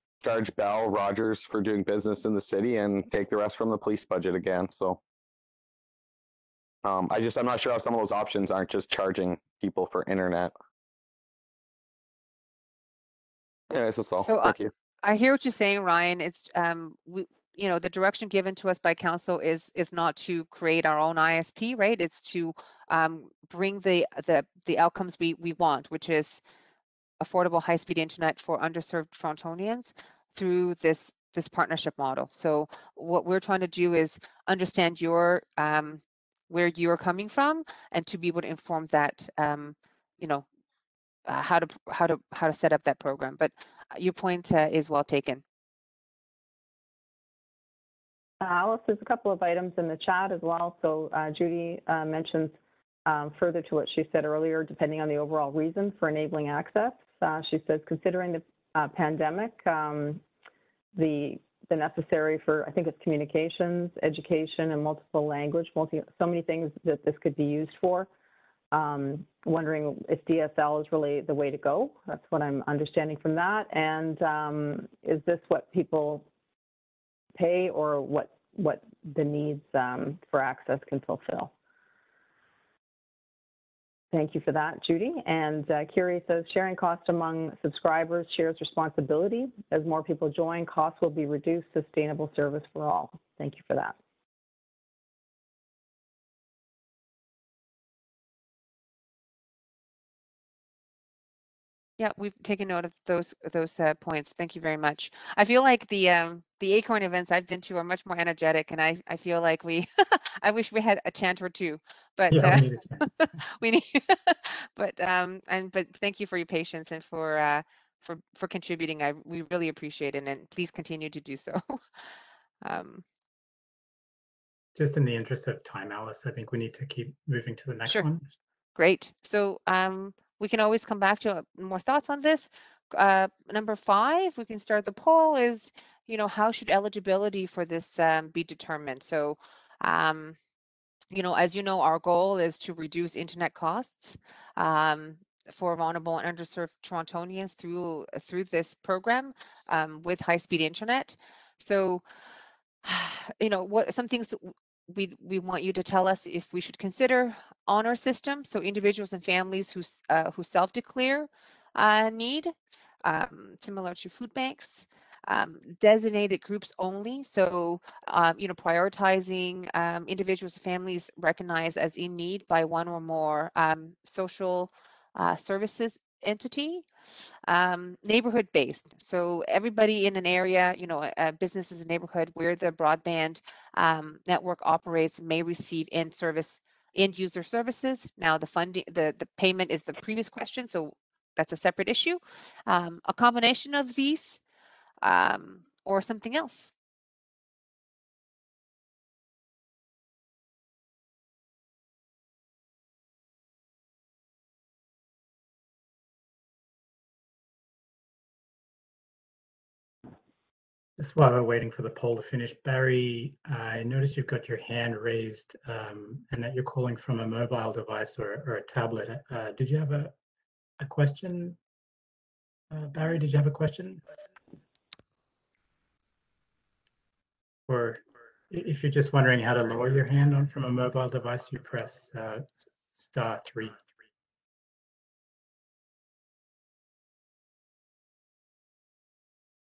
charge Bell Rogers for doing business in the city and take the rest from the police budget again. So um, I just I'm not sure how some of those options aren't just charging people for internet. Anyways, that's all. So Thank I, you. I hear what you're saying, Ryan. It's um we you know the direction given to us by council is is not to create our own ISP, right? It's to um, bring the the the outcomes we we want, which is affordable high speed internet for underserved Torontonians through this this partnership model. So what we're trying to do is understand your um, where you're coming from and to be able to inform that um, you know uh, how to how to how to set up that program. But your point uh, is well taken. Alice, there's a couple of items in the chat as well. So uh, Judy uh, mentions um, further to what she said earlier, depending on the overall reason for enabling access. Uh, she says, considering the uh, pandemic, um, the the necessary for I think it's communications, education, and multiple language, multi so many things that this could be used for. Um, wondering if DSL is really the way to go. That's what I'm understanding from that. And um, is this what people pay or what what the needs um, for access can fulfill. Thank you for that, Judy. And uh, Curie says sharing cost among subscribers shares responsibility. As more people join, costs will be reduced, sustainable service for all. Thank you for that. Yeah, we've taken note of those those uh, points. Thank you very much. I feel like the um, the Acorn events I've been to are much more energetic, and I I feel like we I wish we had a chant or two, but Yeah, uh, we need a chant. we need but um and but thank you for your patience and for uh for for contributing. I we really appreciate it, and please continue to do so. um, Just in the interest of time, Alice, I think we need to keep moving to the next Sure. one. Great. So um, we can always come back to uh, more thoughts on this. Uh, number five, we can start the poll is, you know, how should eligibility for this um, be determined? So, um, you know, as you know, our goal is to reduce internet costs um, for vulnerable and underserved Torontonians through through this program um, with high-speed internet. So, you know, what some things we we want you to tell us if we should consider honor system. So individuals and families who uh, who self-declare uh, need, um, similar to food banks. Um, designated groups only. So, um, you know, prioritizing um, individuals, and families recognized as in need by one or more um, social uh, services entity um, neighborhood based. So everybody in an area, you know, a, business is a neighborhood where the broadband um, network operates may receive end service, end user services. Now the funding, the, the payment is the previous question. So that's a separate issue. Um, a combination of these um, or something else. Just while we're waiting for the poll to finish, Barry, I noticed you've got your hand raised um, and that you're calling from a mobile device or, or a tablet. Uh, did you have a, a question? Uh, Barry, did you have a question? Or if you're just wondering how to lower your hand on from a mobile device, you press uh, star three.